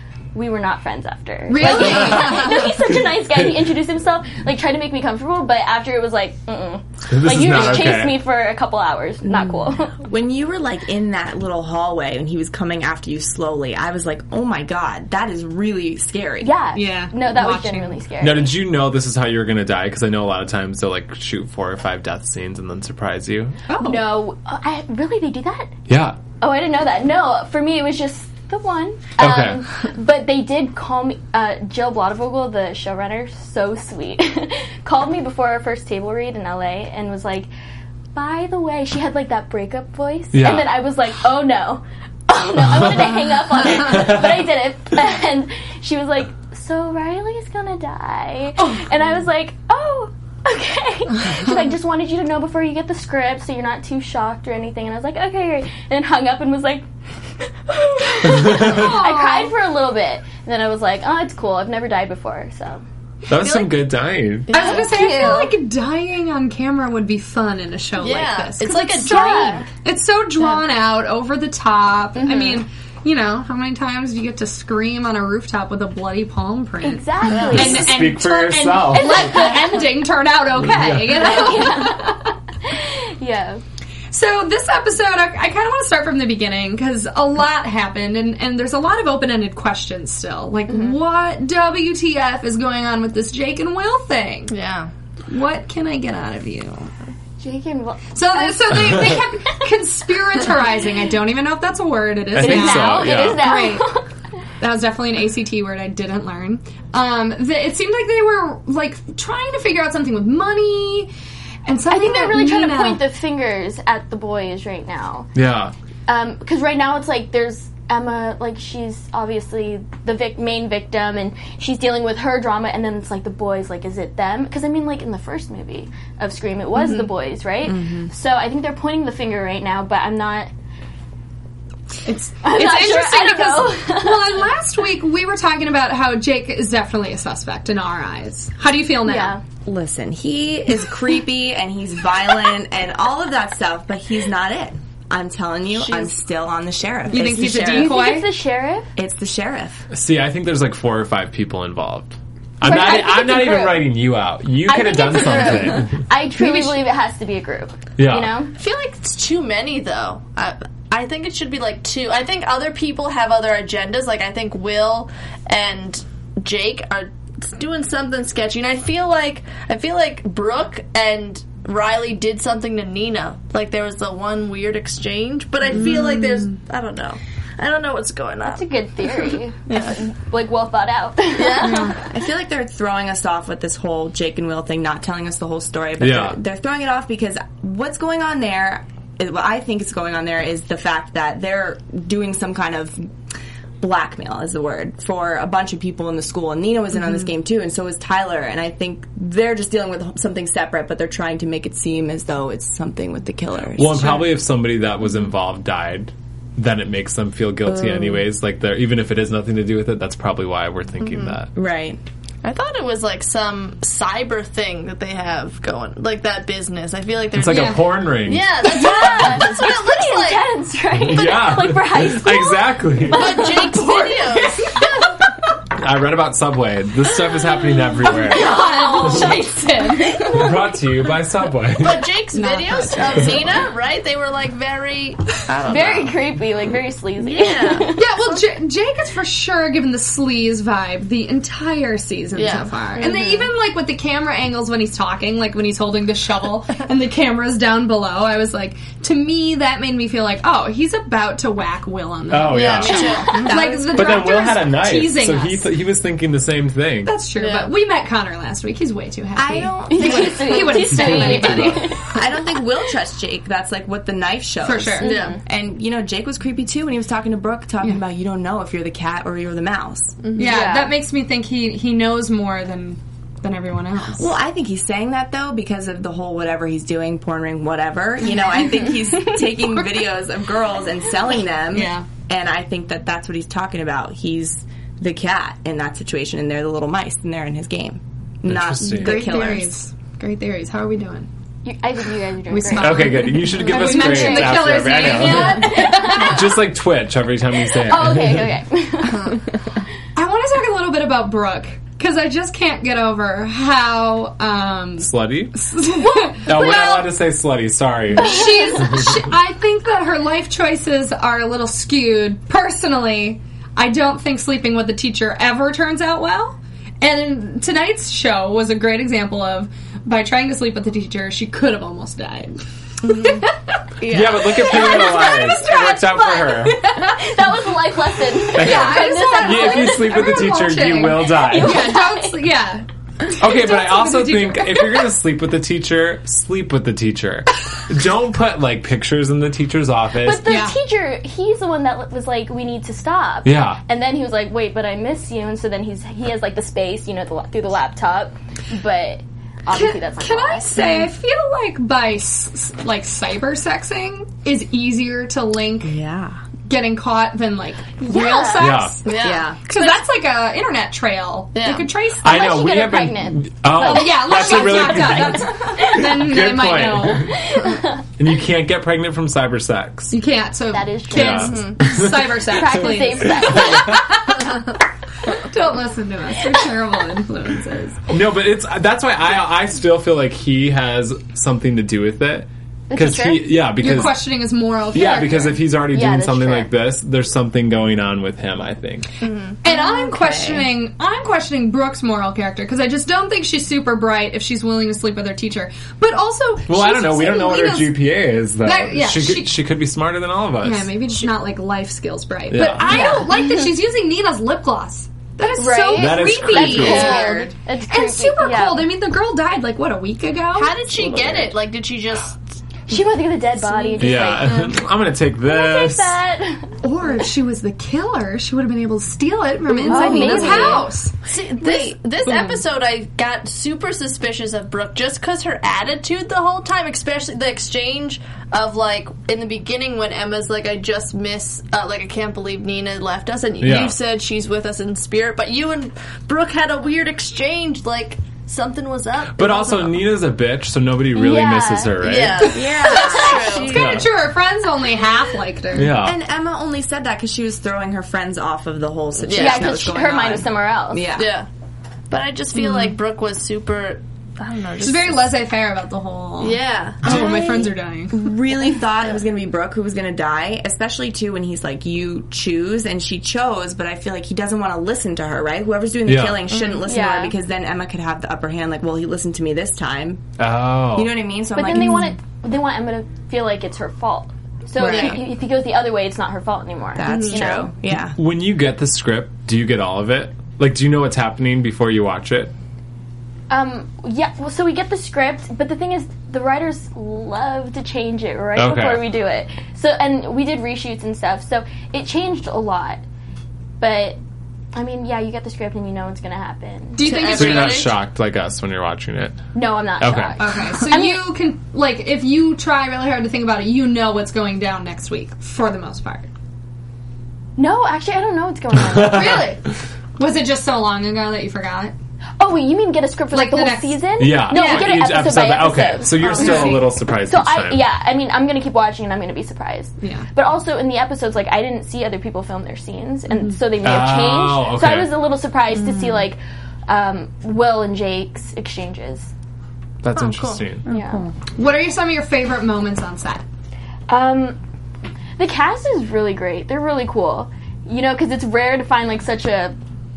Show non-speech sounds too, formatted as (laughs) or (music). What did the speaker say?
We were not friends after. (laughs) Really? no, he's such a nice guy. He introduced himself, like tried to make me comfortable, but after it was like, mm. This like is you not just okay. chased me for a couple hours. Mm. Not cool. (laughs) When you were like in that little hallway and he was coming after you slowly, I was like, oh my god, that is really scary. Yeah. Yeah, No, that was watching. genuinely scary. Now, did you know this is how you were going to die? Because I know a lot of times they'll like shoot four or five death scenes and then surprise you. Oh. no. Uh, I really they do that? Yeah. Oh, I didn't know that. No, for me it was just the one. Um, Okay. (laughs) but they did call me uh, Jill Bladevogel, the showrunner, so sweet. (laughs) called me before our first table read in LA and was like, "By the way, she had like that breakup voice." Yeah. And then I was like, "Oh no." (laughs) Oh no, I wanted to hang up on it, but I didn't. (laughs) And she was like, "So Riley's gonna die," and I was like, "Oh, okay." She's like, "Just wanted you to know before you get the script, so you're not too shocked or anything." And I was like, "Okay," great." and then hung up and was like, "I cried for a little bit." And then I was like, "Oh, it's cool. I've never died before, so." That was some good dying. I was gonna say, I feel like dying on camera would be fun in a show like Yeah, this. 'Cause it's like a so- dream. It's so drawn out, over the top. Mm-hmm. I mean, you know, how many times do you get to scream on a rooftop with a bloody palm print? Exactly. And, and Speak for turn- and- yourself. And, let the ending turn out okay. You know? yeah. So this episode, I, I kind of want to start from the beginning because a lot happened, and, and there's a lot of open-ended questions still. Like, Mm-hmm. what WTF is going on with this Jake and Will thing? Yeah. What can I get out of you? Jake and Will. So, so they, they (laughs) kept conspiratorizing. I don't even know if that's a word. It is I think now. so. It yeah. is now. Great. That was definitely an ACT word I didn't learn. Um, the, it seemed like they were like trying to figure out something with money and something. (laughs) I think they're that really trying to Nina- (laughs) point the fingers at the boys right now. Yeah. because Um, right now it's like there's Emma, like she's obviously the vic- main victim, and she's dealing with her drama, and then it's like the boys, like is it them? Because I mean, like in the first movie of Scream, it was Mm-hmm. the boys, right? So I think they're pointing the finger right now, but I'm not. (laughs) It's, not it's sure. interesting I don't because (laughs) know. well, and last week we were talking about how Jake is definitely a suspect in our eyes. How do you feel now? Yeah, Listen, he is creepy (laughs) and he's violent and all of that stuff, but he's not it. I'm telling you, I'm still on the sheriff. You It's think the he's a sheriff. you think Why? it's the sheriff? It's the sheriff. See, I think there's like four or five people involved. I'm Right, not. I think I'm it's a not even group. writing you out. You I could have think done it's a group. something. I truly believe it has to be a group. Yeah. You know, I feel like it's too many, though. I, I think it should be like two. I think other people have other agendas. Like, I think Will and Jake are doing something sketchy, and I feel like I feel like Brooke and Riley did something to Nina. Like there was the one weird exchange, but I feel like there's I don't know. I don't know what's going on. That's a (laughs) good theory. Uh, Like well thought out. (laughs) I feel like they're throwing us off with this whole Jake and Will thing, not telling us the whole story. But Yeah. they're, they're throwing it off because what's going on there, is- what I think is going on there, is the fact that they're doing some kind of blackmail, is the word, for a bunch of people in the school. And Nina was in on Mm-hmm. this game too, and so was Tyler. And I think they're just dealing with something separate, but they're trying to make it seem as though it's something with the killers. Well, and probably if somebody that was involved died, then it makes them feel guilty, Oh. anyways. Like, they're- even if it has nothing to do with it, that's probably why we're thinking that. Mm-hmm. right. I thought it was like some cyber thing that they have going, like that business. I feel like It's there's like Yeah. a porn ring. yeah, that's, yeah, that's what it looks like. Intense, (laughs) (laughs) right? Yeah. Like for high school. Exactly. But Jake's videos. I read about Subway. This stuff (laughs) is happening Oh, everywhere. Jason. Brought to you by (laughs) Subway. But Jake's (laughs) videos of Nina, right? They were like very. Very creepy, like very sleazy. (laughs) Yeah. Yeah, well, J- Jake is for sure given the sleaze vibe the entire season Yeah. so far, and they even like with the camera angles when he's talking, like when he's holding the (laughs) shovel and the camera's down below. I was like, to me, that made me feel like, oh, he's about to whack Will on the Oh, yeah. (laughs) like the But then director's Will had a knife, teasing so us. he, th- he was thinking the same thing. (laughs) That's true, Yeah. but we met Connor last week. He's way too happy. (laughs) don't. He's sweet. he wouldn't He's stab sweet. anybody I don't think Will trusts Jake. That's like what the knife shows. for sure. Yeah. And you know, Jake was creepy too when he was talking to Brooke, talking about you don't know if you're the cat or you're the mouse. Yeah, Yeah. that makes me think he he knows more than than everyone else. Well, I think he's saying that though because of the whole whatever he's doing, porn ring, whatever. You know, I (laughs) think he's taking videos of girls and selling them. Yeah. And I think that that's what he's talking about. He's the cat in that situation, and they're the little mice, and they're in his game, not Interesting. the Great killers. theories. Great theories. How are we doing? You- (laughs) I think you guys are doing We great. smile. Okay, good. You should give us we grades mentioned the after killer's every. I name know. (laughs) Just like Twitch, every time you say it. Oh, okay, (laughs) (laughs) okay. I want to talk a little bit about Brooke because I just can't get over how um (laughs) (laughs) Slutty? No, we're not allowed to say (laughs) slutty. Sorry. she's. She, I think that her life choices are a little skewed. Personally, I don't think sleeping with the teacher ever turns out well. And tonight's show was a great example of by trying to sleep with the teacher, she could have almost died. Yeah, but look at Pamela Elias. It worked out for her. that was a (laughs) life lesson. Yeah, I just thought- Yeah, if you sleep with the Everyone teacher, you watching. will die. Yeah, don't. sl- Yeah, Okay, but Don't I sleep also with the think teacher. if you're gonna sleep with the teacher, sleep with the teacher. Don't put like pictures in the teacher's office. But the Yeah. teacher, he's the one that was like, "We need to stop." Yeah. And then he was like, "Wait, but I miss you." And so then he's he has like the space, you know, the, through the laptop. But obviously, that's not Can I life. say I feel like by s- s- like cyber sexing is easier to link Yeah. getting caught than like real Yeah. yeah. sex Yeah. Yeah. because that's like a internet trail. You could trace. I Unless know you we get her have been. pregnant. Oh, Yeah, let's that's a get really knocked out. That's, (laughs) then they good might point. know. And you can't get pregnant from cyber sex. You can't. So That is true. Yeah. kids, cyber sex, Practice safe please. sex. Don't listen to us. We're terrible influences. No, but it's that's why I I still feel like he has something to do with it because teacher? he yeah You're because questioning his moral. yeah character. because if he's already Yeah, doing that's something true. like this, there's something going on with him. I think. And I'm questioning, I'm questioning Brooke's moral character because I just don't think she's super bright if she's willing to sleep with her teacher. But also, Well, I she's don't know. We don't know what her Selena's- GPA is though. That- yeah, she, could- she- she could be smarter than all of us. Yeah, maybe just not like life skills bright. Yeah. But I don't like that she's using Nina's lip gloss. That is so Mm-hmm. Right? That is creepy. creepy. It's Yeah. weird. It's creepy. And super yeah. cold. I mean, the girl died like what a week ago. How did she get it? Like, did she just? She went through the dead body. Just Yeah. (laughs) I'm gonna take Like, this. Take that. (laughs) or if she was the killer, she would have been able to steal it from inside Oh, Nina's maybe. house. See, this this Hmm. episode, I got super suspicious of Brooke just because her attitude the whole time, especially the exchange of like in the beginning when Emma's like, "I just miss, uh, like I can't believe Nina left us," and Yeah. you said she's with us in spirit, but you and Brooke had a weird exchange, like something was up. But It also, wasn't up. Nina's a bitch, so nobody really Yeah. misses her, right? yeah, yeah, (laughs) (laughs) that's true. It's kind of true. Her friends only half liked her. Yeah. And Emma only said that because she was throwing her friends off of the whole situation. Yeah, that because was going her on. mind was somewhere else. Yeah. Hmm. Yeah. But I just feel like Brooke was super I don't know. She's Just, very laissez faire about the whole. yeah. Oh, my friends are dying. (laughs) really thought it was going to be Brooke who was going to die, especially too when he's like, "You choose," and she chose. But I feel like he doesn't want to listen to her, right? Whoever's doing the Yeah. killing shouldn't listen to Mm-hmm. yeah. her because then Emma could have the upper hand. Like, well, he listened to me this time. Oh, You know what I mean? So But I'm then like, they want it. They want Emma to feel like it's her fault. So Right. if, if he goes the other way, it's not her fault anymore. "Mm, That's you true. know? Yeah. when you get the script, do you get all of it? Like, do you know what's happening before you watch it? Um, yeah. Well, so we get the script, but the thing is, the writers love to change it right Okay. before we do it. So, and we did reshoots and stuff, so it changed a lot. But, I mean, yeah, you get the script and you know what's gonna happen. Do you think it's So you're not really- shocked like us when you're watching it. No, I'm not. Okay. shocked. Okay, so I mean- you can like if you try really hard to think about it, you know what's going down next week for the most part. No, actually, I don't know what's going (laughs) on. (laughs) Really? Was it just so long ago that you forgot? oh wait, you mean get a script for Like like, the the, next- whole season? Yeah. No, Yeah. we get it Each episode, by by- episode. Okay, so you're still a little surprised So each I time. yeah, I mean I'm gonna keep watching and I'm gonna be surprised. Yeah. But also in the episodes, like I didn't see other people film their scenes, and so they may have Oh, changed. So I okay. was a little surprised to see like um, Will and Jake's exchanges. That's interesting. Yeah. What are your- some of your favorite moments on set? Um, the cast is really great. They're really cool. You know, because it's rare to find like such a